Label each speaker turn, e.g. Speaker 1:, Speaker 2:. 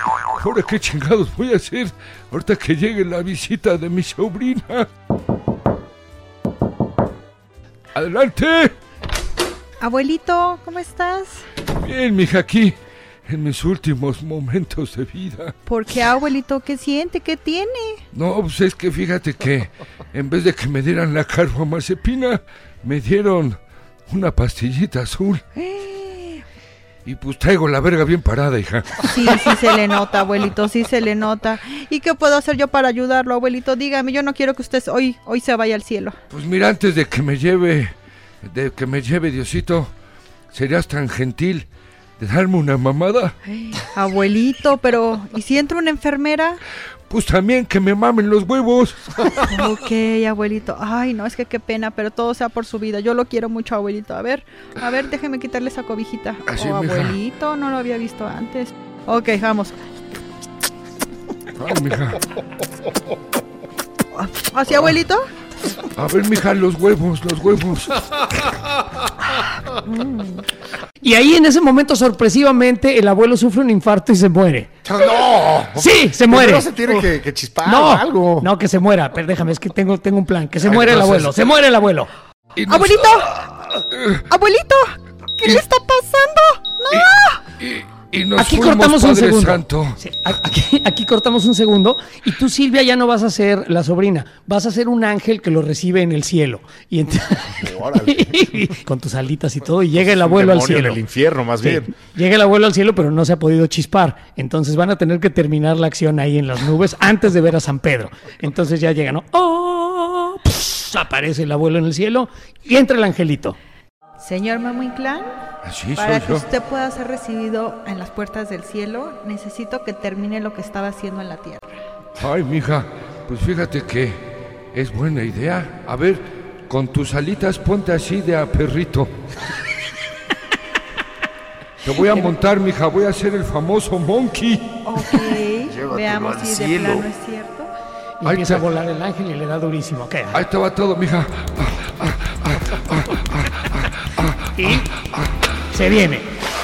Speaker 1: Ahora qué chingados voy a hacer ahorita que llegue la visita de mi sobrina. ¡Adelante!
Speaker 2: Abuelito, ¿cómo estás?
Speaker 1: Bien, mija, aquí, en mis últimos momentos de vida.
Speaker 2: ¿Por qué, abuelito? ¿Qué siente? ¿Qué tiene?
Speaker 1: No, pues es que fíjate que en vez de que me dieran la carbamazepina, me dieron una pastillita azul. Y pues traigo la verga bien parada, hija.
Speaker 2: Sí, sí se le nota, abuelito, sí se le nota. ¿Y qué puedo hacer yo para ayudarlo, abuelito? Dígame, yo no quiero que usted hoy, hoy se vaya al cielo.
Speaker 1: Pues mira, antes de que me lleve, de que me lleve Diosito, serías tan gentil de darme una mamada.
Speaker 2: Abuelito, pero ¿y si entra una enfermera?
Speaker 1: Pues también que me mamen los huevos.
Speaker 2: Ok, abuelito. Ay, no, es que qué pena, pero todo sea por su vida. Yo lo quiero mucho, abuelito. A ver, a ver, déjeme quitarle esa cobijita.
Speaker 1: Así,
Speaker 2: oh,
Speaker 1: mija.
Speaker 2: abuelito, no lo había visto antes. Ok, vamos.
Speaker 1: Ay, mija.
Speaker 2: ¿Así, abuelito?
Speaker 1: A ver, mija, los huevos, los huevos.
Speaker 3: Y ahí en ese momento, sorpresivamente, el abuelo sufre un infarto y se muere.
Speaker 4: ¡No!
Speaker 3: Sí, se muere.
Speaker 4: se tiene que, que chispar
Speaker 3: no,
Speaker 4: o algo.
Speaker 3: no, que se muera. Pero déjame, es que tengo, tengo un plan. Que se
Speaker 1: Ay,
Speaker 3: muere el abuelo. Se muere el abuelo.
Speaker 1: Nos-
Speaker 2: ¡Abuelito! ¡Abuelito! ¿Qué le está pasando? ¡No!
Speaker 1: Y, y nos
Speaker 3: Aquí
Speaker 1: fuimos,
Speaker 3: cortamos un segundo.
Speaker 1: Santo.
Speaker 3: Sí, a- aquí, aquí cortamos un segundo. Y tú, Silvia, ya no vas a ser la sobrina. Vas a ser un ángel que lo recibe en el cielo. Y ent- con tus alitas y todo. Y llega el abuelo al cielo.
Speaker 4: En el infierno, más
Speaker 3: Sí,
Speaker 4: bien.
Speaker 3: Llega el abuelo al cielo, pero no se ha podido chispar. Entonces van a tener que terminar la acción ahí en las nubes antes de ver a San Pedro. Entonces ya llega, ¿no? ¡Oh! Pss, aparece el abuelo en el cielo y entra el angelito.
Speaker 2: Señor Memo Inclán,
Speaker 1: Así
Speaker 2: para
Speaker 1: soy
Speaker 2: que
Speaker 1: yo.
Speaker 2: usted pueda ser recibido en las puertas del cielo, necesito que termine lo que estaba haciendo en la tierra.
Speaker 1: Ay, mija, pues fíjate que es buena idea. A ver, con tus alitas ponte así de a perrito. Te voy a montar, mija, voy a ser el famoso monkey.
Speaker 2: Ok, veamos
Speaker 4: al
Speaker 2: si de plano es cierto.
Speaker 3: Y
Speaker 1: Ahí
Speaker 3: empieza a volar el ángel y le da durísimo. ¿Qué?
Speaker 1: Ahí te va todo, mija.
Speaker 3: Y se viene.